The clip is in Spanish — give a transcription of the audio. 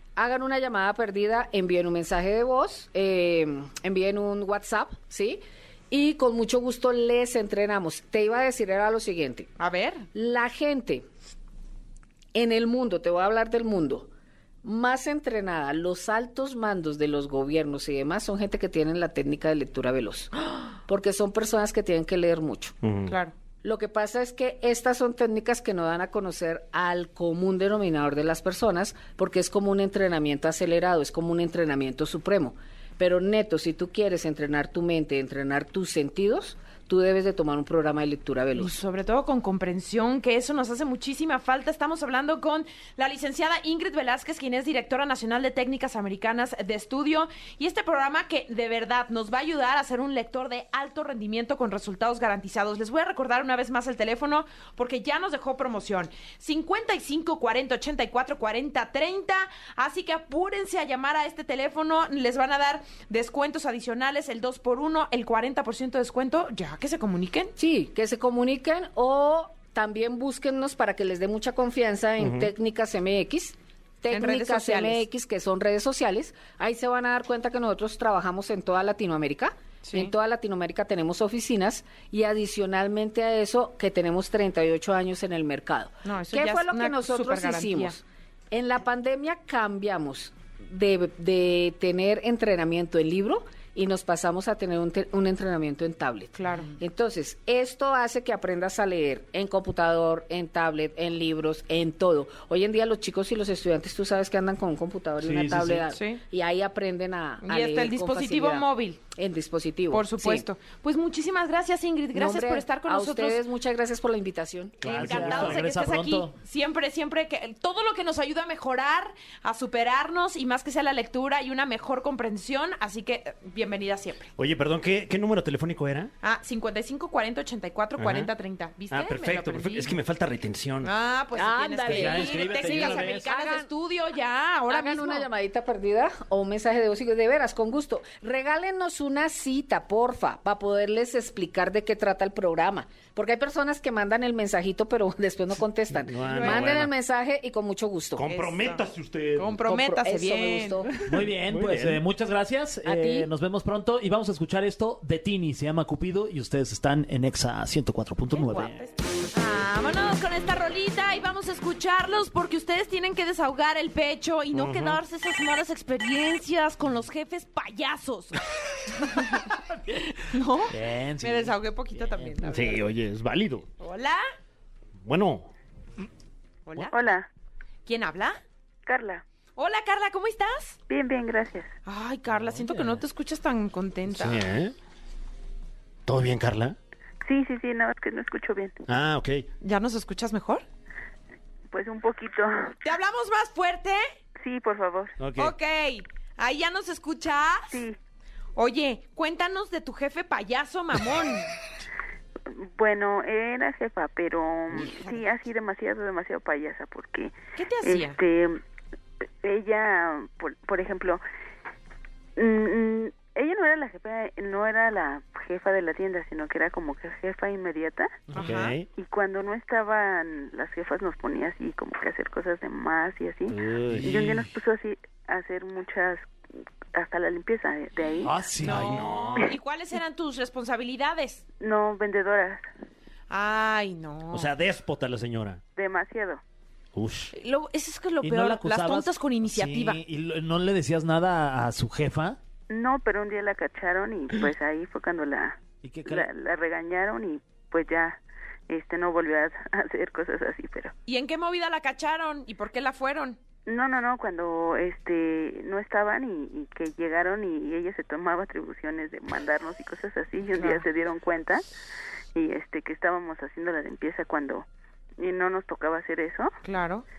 Hagan una llamada perdida, envíen un mensaje de voz, eh, envíen un WhatsApp, ¿sí? Y con mucho gusto les entrenamos. Te iba a decir era lo siguiente. A ver. La gente en el mundo, te voy a hablar del mundo, más entrenada, los altos mandos de los gobiernos y demás son gente que tienen la técnica de lectura veloz, porque son personas que tienen que leer mucho. Mm. Claro. Lo que pasa es que estas son técnicas que no dan a conocer al común denominador de las personas, porque es como un entrenamiento acelerado, es como un entrenamiento supremo. Pero neto, si tú quieres entrenar tu mente, entrenar tus sentidos, tú debes de tomar un programa de lectura Y veloz. sobre todo con comprensión, que eso nos hace muchísima falta. Estamos hablando con la licenciada Ingrid Velázquez, quien es directora nacional de técnicas americanas de estudio. Y este programa que de verdad nos va a ayudar a ser un lector de alto rendimiento con resultados garantizados. Les voy a recordar una vez más el teléfono porque ya nos dejó promoción. 55 40 84 40 30. Así que apúrense a llamar a este teléfono. Les van a dar descuentos adicionales, el 2x1, el 40% de descuento. Ya que se comuniquen. Sí, que se comuniquen o también búsquennos para que les dé mucha confianza en Técnicas MX. En redes Técnicas sociales. MX, que son redes sociales. Ahí se van a dar cuenta que nosotros trabajamos en toda Latinoamérica. Sí. En toda Latinoamérica tenemos oficinas y adicionalmente a eso que tenemos 38 años en el mercado. No, eso ¿Qué ya fue es lo una que nosotros supergarantía. hicimos? En la pandemia cambiamos de, de tener entrenamiento en libro y nos pasamos a tener un, te- un entrenamiento en tablet. Claro. Entonces, esto hace que aprendas a leer en computador, en tablet, en libros, en todo. Hoy en día los chicos y los estudiantes, tú sabes que andan con un computador y Sí, una sí, tablet sí. Sí. y ahí aprenden a, a Y hasta el leer con dispositivo facilidad. móvil. El dispositivo. Por sí. supuesto. Pues muchísimas gracias, Ingrid. No, Gracias hombre, por estar con a nosotros. ustedes muchas gracias por la invitación. Claro, sí, Encantados de que regresa estés aquí. pronto. Siempre, siempre que todo lo que nos ayuda a mejorar, a superarnos y más que sea la lectura y una mejor comprensión. Así que eh, bienvenida siempre. Oye, perdón, ¿qué, qué número telefónico era? Ah, 55 40 84 40 Ajá. 30. ¿Viste? Me Ah, lo perfecto, aprendí. perfecto. Es que me falta retención. Ah, pues Ándale. ándale. Ya, inscríbete técnicas de una vez. americanas de Hagan- estudio ya, ahora Hagan mismo. una llamadita perdida o un mensaje de voz y de veras, con gusto. Regálenos una cita, porfa, para poderles explicar de qué trata el programa. Porque hay personas que mandan el mensajito, pero después no contestan. Bueno, Manden bueno. el mensaje y con mucho gusto. Comprométase usted. Comprométase Eso me bien. gustó. Muy bien, Muy pues bien. eh, muchas gracias. A Eh, ti. Nos vemos pronto y vamos a escuchar esto de Tini. Se llama Cupido y ustedes están en Exa 104.9. Ah, Vámonos con esta rolita y vamos a escucharlos porque ustedes tienen que desahogar el pecho y no quedarse esas malas experiencias con los jefes payasos. ¿No? Bien, sí. Me desahogué poquito también. la verdad. Sí, oye, es válido. Hola. Bueno, Hola. Hola, ¿Quién habla? Carla. Hola, Carla, ¿cómo estás? Bien, bien, gracias. Ay, Carla, siento que no te escuchas tan sí, contenta. ¿eh? ¿Todo bien, Carla? Sí, sí, sí, nada más que no escucho bien. Ah, ok. ¿Ya nos escuchas mejor? Pues un poquito. ¿Te hablamos más fuerte? Sí, por favor. Ok. ok. Ahí ya nos escuchas. Sí. Oye, cuéntanos de tu jefe payaso mamón. Bueno, era jefa, pero mm, sí, así demasiado, demasiado payasa, porque ¿Qué te hacía? este, ella, por, por ejemplo, mm, ella no era la jefa, no era la jefa de la tienda, sino que era como que jefa inmediata. Ok. Ajá. Y cuando no estaban las jefas nos ponía así, como que hacer cosas de más y así. Mm. Y un día nos puso así a hacer muchas, hasta la limpieza de, de ahí. Ah, sí. Ay, No. ¿Y cuáles eran tus responsabilidades? No, vendedoras, Ay, no. O sea, déspota la señora. demasiado. Ush. Lo- eso es que es lo ¿Y no peor, la las acusabas? tontas con iniciativa. Sí, ¿Y lo- no le decías nada a su jefa? No, pero un día la cacharon y pues ahí fue cuando la, ¿Y qué la, la regañaron y pues ya este no volvió a hacer cosas así, pero... ¿Y en qué movida la cacharon? ¿Y por qué la fueron? No, no, no, cuando este no estaban y, y que llegaron y, y ella se tomaba atribuciones de mandarnos y cosas así y un día se dieron cuenta y este que estábamos haciendo la limpieza cuando y no nos tocaba hacer eso Claro.